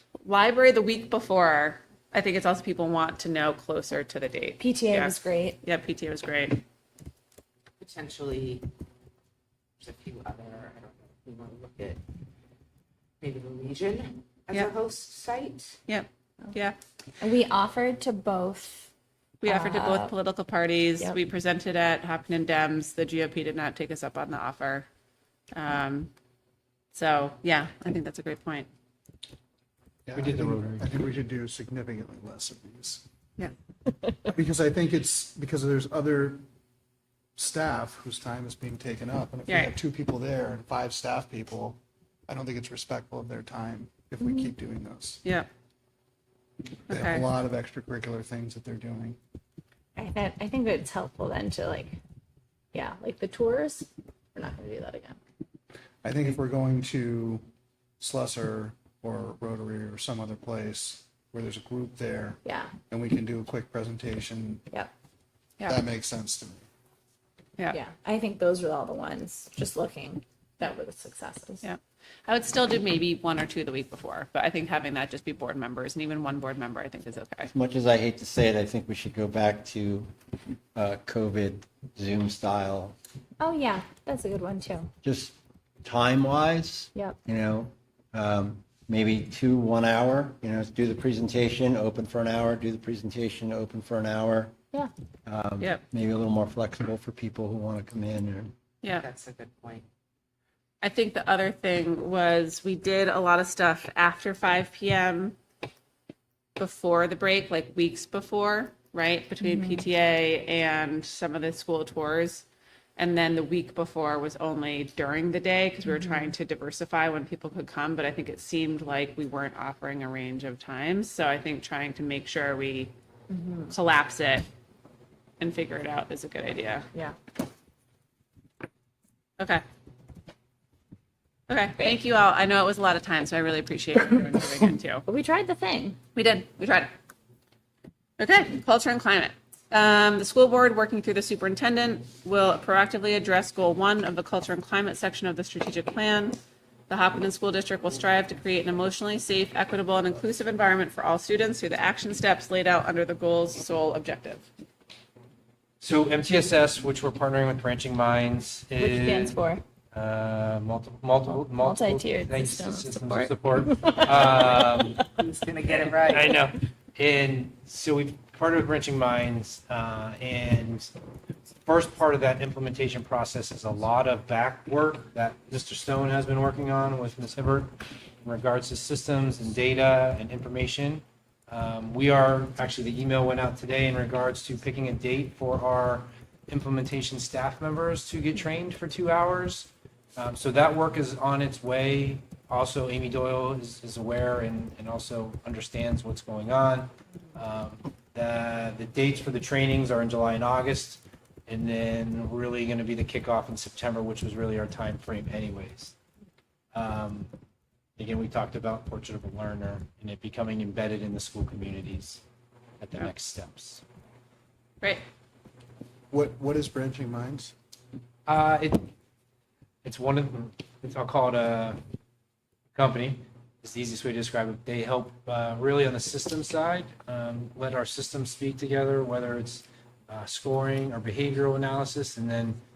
Library the week before. I think it's also people want to know closer to the date. PTA Yeah. was great. Yeah, PTA was great. potentially, there's a few other, I don't know, if we want to look at maybe the Legion as Yeah. a host site. Yep. Yeah. And we offered to both. We offered to both political parties. yep. We presented at Hopkinen Dems. The GOP did not take us up on the offer. Um, so yeah, I think that's a great point. Yeah, We did I the think- Rotary. I think we should do significantly less of these. Yeah. Because I think it's, because there's other staff whose time is being taken up. And if we Right. have two people there and five staff people, I don't think it's respectful of their time if we keep doing those. Yeah. They have Mm-hmm. Okay. a lot of extracurricular things that they're doing. I, th- I think that it's helpful then to like, yeah, like the tours. We're not going to do that again. I think if we're going to Slusser or Rotary or some other place where there's a group there Yeah. and we can do a quick presentation, Yep. Yeah. that makes sense to me. Yeah. Yeah. I think those were all the ones just looking that were the successes. Yeah. I would still do maybe one or two the week before, but I think having that just be board members and even one board member, I think is okay. As much as I hate to say it, I think we should go back to uh, COVID Zoom style, Oh, yeah. That's a good one too. just time wise. Yep. You know, um, maybe two, one hour, you know, do the presentation, open for an hour, do the presentation, open for an hour. Yeah. Yep. Maybe a little more flexible for people who want to come in and Yeah. That's a good point. I think the other thing was we did a lot of stuff after 5 p.m. before the break, like weeks before, right? Between PTA and some of the school tours. And then the week before was only during the day because we were trying to diversify when people could come. But I think it seemed like we weren't offering a range of times. So I think trying to make sure we collapse it and figure it out is a good idea. Yeah. Okay. Okay, thank you all. I know it was a lot of time, so I really appreciate everyone coming in too. But we tried the thing. We did, we tried. Okay, culture and climate. Um, the school board, working through the superintendent, will proactively address goal one of the culture and climate section of the strategic plan. The Hopkinen School District will strive to create an emotionally safe, equitable, and inclusive environment for all students through the action steps laid out under the goal's sole objective. So MTSS, which we're partnering with Branching Minds, is. Which stands for? Uh, multiple, multiple, multiple. Multi-tiered thanks, system of of support. Um, Who's gonna get it right? I know. And so we partnered with Wrenching Minds, uh, and first part of that implementation process is a lot of back work that Mr. Stone has been working on with Ms. Hibbert in regards to systems and data and information. Um, we are, actually, the email went out today in regards to picking a date for our implementation staff members to get trained for two hours. Um, so that work is on its way. Also, Amy Doyle is, is aware and, and also understands what's going on. Um, the, the dates for the trainings are in July and August, and then really going to be the kickoff in September, which was really our time frame, anyways. Um, again, we talked about Portrait of a Learner and it becoming embedded in the school communities at the next steps. Great. What, what is Branching Minds? Uh, it, it's one of, it's, I'll call it a company. It's the easiest way to describe it. They help uh, really on the system side, um, let our systems speak together, whether it's uh, scoring or behavioral analysis, and then